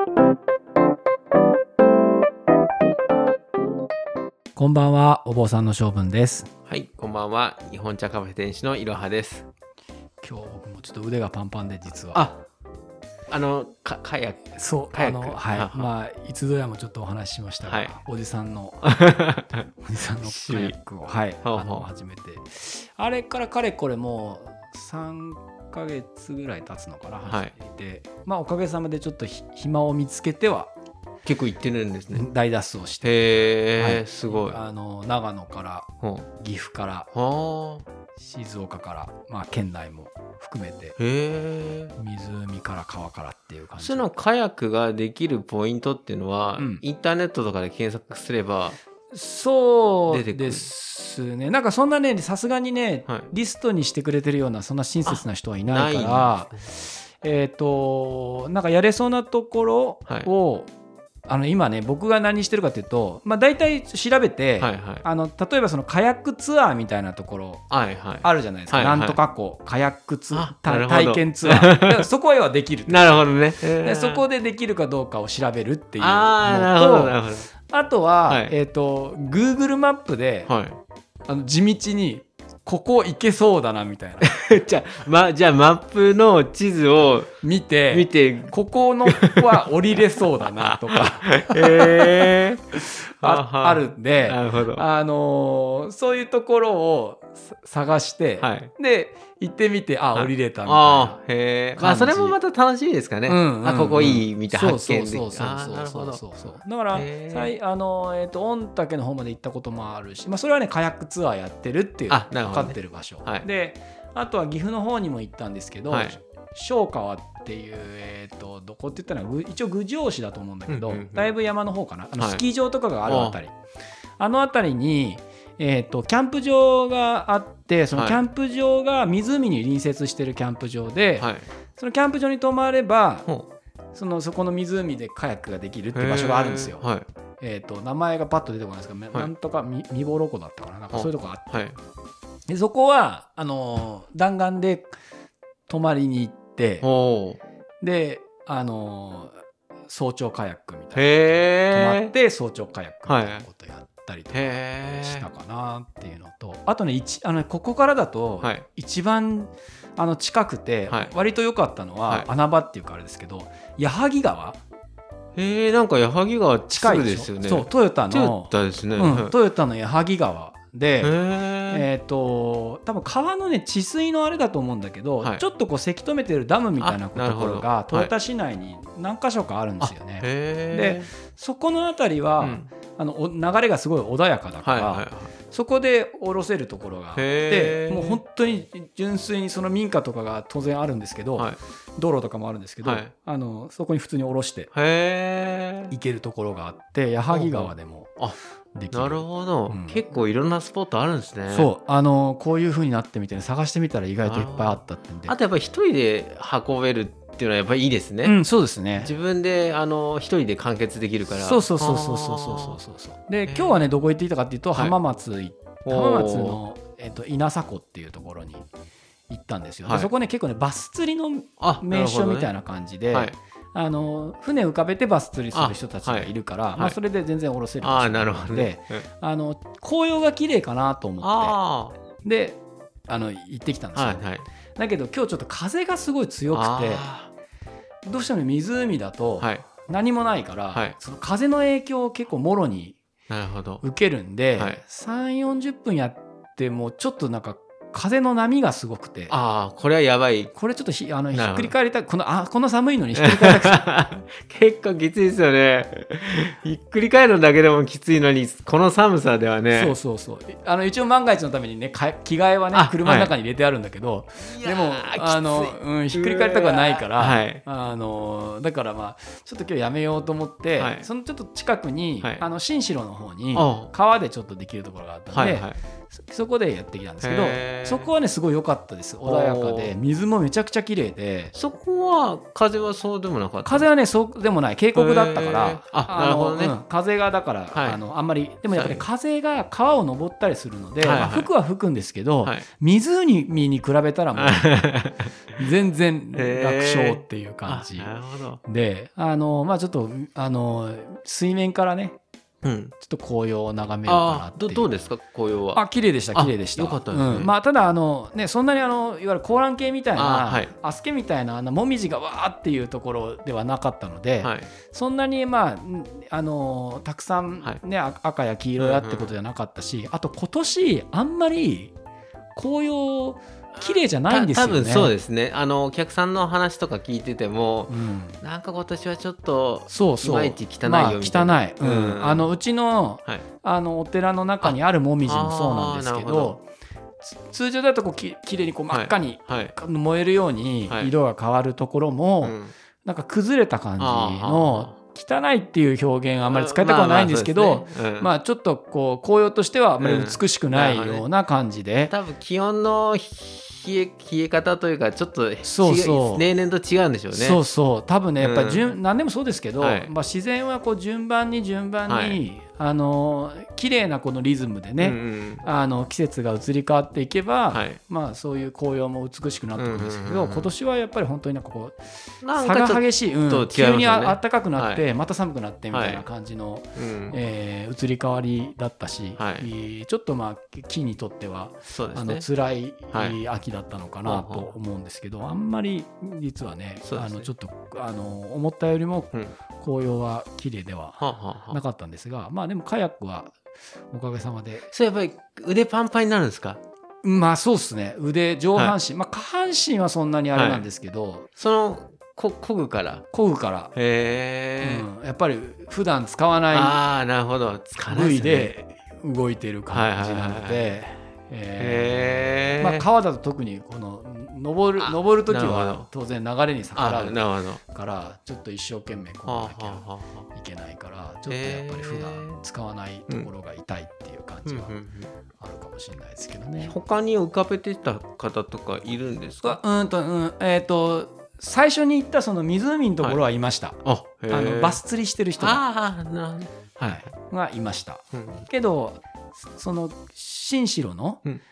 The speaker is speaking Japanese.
こんばんは、お坊さんの性分です。はい、こんばんは。日本茶カフェ店主のいろはです。今日僕もちょっと腕がパンパンで実は。あ、あのかカヤック。そう、あ早くの、はい、ははまあ、いつぞやもちょっとお話ししましたが、はいおじさん の、おじさんの趣カ味ヤックを、はい、ほうほうあの、始めて。あれからかれこれもう、三ヶ月ぐらい経つのかな、は始いめて。まあ、おかげさまでちょっとひ暇を見つけては、結構行ってるんですね。大脱走して。へえ、はいすごい。あの、長野から、ほ岐阜から、うはあ。静岡から、まあ、県内も含めて。へえ。湖から川からっていう感じそのカヤックができるポイントっていうのは、うんインターネットとかで検索すれば、そう出てくるですねなんかそんなねさすがにね、はいリストにしてくれてるようなそんな親切な人はいないからんですねえっ、となんかやれそうなところを、あの今ね僕が何してるかというと、まあ、大体調べて、はいはい。あの例えばそのカヤックツアーみたいなところはいはい。あるじゃないですか、はいはいなんとかこうカヤックツあなる体ほど体験ツアーだ からそこへはできるなるほどね。でそこででできるかどうかを調べるっていうのとああ、なるほど、なるほあとは、はいえっ、と Google マップで、ど。はい。あの地道にここ行けそうだなみたいなじゃあ、ま、じゃあマップの地図を見て見て、ここのは降りれそうだなと かええ ああるんでなるほど。あのーそういうところをさ探して、はい。で行ってみてあはい降りれたみたいな、ああ、へえ。ま感あ、じそれもまた楽しいですかね。うんうんうんあ、ここいい、みたいな発見できそうそうあーそなうるそほうどそうそうそうだからへーさいあのーえっ、と御嶽の方まで行ったこともあるし、まあ、それはねカヤックツアーやってるっていうあなるほどねかってる場所、はいであとは岐阜の方にも行ったんですけど、はい昭川っていう、えー、とどこって言ったらぐ一応郡上市だと思うんだけど、うんうんうんだいぶ山の方かなあのはいスキー場とかがあるあたり、あのあたりに、えー、とキャンプ場があってそのはいキャンプ場が湖に隣接してるキャンプ場で、はい。そのキャンプ場に泊まればほそのそこの湖でカヤックができるっうていう場所があるんですよ。はい。えー、と名前がパッと出てこないんですけど、いなんとかみみぼろ湖だったかななんかそういうとこあってはい。でそこはあのー弾丸で泊まりに行ってほであのー早朝カヤックみう。たいな泊まへっえ。て早朝カヤックみたいなことやったりとかへえ。したかなっていうのと、あとね一あのねここからだとはい一番あの近くてはい割と良かったのは、はい穴場っていうかあれですけど矢作川へえ、なんか矢作川近近いいででしすょよね。そうトヨタトヨのタですね。うはん、いトヨタの矢作川で、へえ。えー、と多分川のね治水のあれだと思うんだけど、はいちょっとこうせき止めてるダムみたいなあなとるこほろどが豊田市内に何箇所かあるんですよね。へえ。そこの辺りは、うんあのお流れがすごい穏やかだかはいら、はいはい。そこで降ろせるところがあってへーもう本当に純粋にその民家とかが当然あるんですけど、はい道路とかもあるんですけど、はいあのそこに普通に降ろしてへえ。行けるところがあって矢作川でもあ、できるなるほどうん。結構いろんなスポットあるんですね。そうあのこういう風になってみてね探してみたら意外といっぱいあったってんであとやっぱり一人で運べるっていうのはやっぱりいいですね。うんそうですね自分であの一人で完結できるから。そうそうそうそうそうそうそうそうそうでー今日はねどこ行っていたかっていうとはい浜松行っあー浜松。の、えっと稲佐湖っていうところに行ったんですよ、ではいそこね結構ねバス釣りのあ名所みたいなな感じで、るほどね。はい。あの船浮かべてバス釣りする人たちがいるからいまあ、はいそれで全然降ろせるあ場あ所ーなるほどでね。うんあの紅葉が綺麗かなと思っあてであの行ってきたんであすよ、はいはい。だけど今日ちょっと風がすごい強くてあどうしても湖だとーはい。何もないから、はいその風の影響を結構もろになるほど。受けるんで、はい3 4 0分やってもちょっとなんか風の波がすごくてああこれはやばい。 これちょっとひあのひなるほどっくり返りたくこのあこの寒いのにひっくり返りたく結構きついですよね。ひっくり返るだけでもきついのにこの寒さではて、 ねそう。そうそうあの一応万が一のためにねか着替えはねあ車の中に入れてあるんだけど、いやーでもあの、うん、ひっくり返りたくはないから、はいあのだからまあちょっと今日やめようと思って、はいそのちょっと近くに、はいあの新城の方にあ川でちょっとできるところがあったんで、はいはい。そそこでやってきたんですけどへーそこはねすごい良かったです穏やかでおー水もめちゃくちゃ綺麗でそこは風はそうでもなかった。風はねそうでもない渓谷だったかへーらあのなるほどねうん風がだから、はいあのあんまりでもやっぱりはい風が川を登ったりするので、はいはいまあ吹くは吹くんですけど、はい。湖に比べたらもう 全然楽へー勝っていう感あじなるほど。であのまあちょっとあの水面からねうん。ちょっと紅葉を眺めようかなあっあ、ていどうどうですか紅葉は。あ綺麗でしたあ綺麗でしたよかったですねうんまあ、ただあの、ね、そんなにあのいわゆる高蘭系みたいあなはいアスケみたいなあのもみじがわーっていうところではなかったので、はい。そんなに、まあんあのたくさん、ねあ赤や黄色やってことじゃなかったし、あと今年あんまり紅葉綺麗じゃないんですよね。た多分そうですね。あのお客さんの話とか聞いてても、うんなんか今年はちょっと、そうそういまいち汚いよまあ、みたいな汚い、うんうんあのうちのはい。あのお寺の中にあるもみじもそうなんですけあーなるほどどつ通常だとこうき綺麗にこう真っ赤にはい。燃えるようにはい色が変わるところも、うんなんか崩れた感じの汚いっていう表現はああんまり使いたくはないんですけまあまどあそうですねうんまあちょっとこう紅葉としてはあんまり美しくないような感じで、多分気温の冷え冷え方というかちょっと違そうそう例年と違うんでしょうね。そうそう多分ねやっぱり順、う何でもそうですけど、はいまあ、自然はこう順番に順番に、はいあの綺麗なこのリズムでね、うんうんあの季節が移り変わっていけば、はいまあ、そういう紅葉も美しくなってくるんですけど、うんうんうんうん今年はやっぱり本当になんかこうなん差かちょがっ激しい、うんちょっと違いますよね急にあ暖かくなって、また寒くなってみたいな感じの、と、うんえー移り変わりだったし、はいえーちょっとまあ木にとっては、そうであすのね。辛いはい秋だったのかなほうほと思うんですけど、あんまり実はねそうであすねのちょっとあの思ったよりもうんは紅葉は綺麗ではあはあはなあかったんですが、まあでもカヤックはおかげさまでそうやっぱり腕パンパンになるんですかまあそうですね腕上半身、まあ下半身はそんなにあれなんですけど、そのこ漕ぐから。漕ぐから、へえ、うん、やっぱり普段使わなああなるほど。つかいない部位ですね。で動いてる感じなのはいでえへーえ。まあ川だと特にこの登るあ登る時なるほはど当然流れに逆らあうなるほど。はからちょっと一生懸命あこうはあなはあはきゃいけないからちょっとやっぱり普段使わないところが痛いっていう感あうじんはうんあるかもしれないですけどうんね。他に浮かべてた方とかいるんですがかうんとうんえっと最初に行ったその湖のところはいました。あへーあのバス釣りしてる人が,、ああなるほど。はい、がいましたうんけどその新城の、うん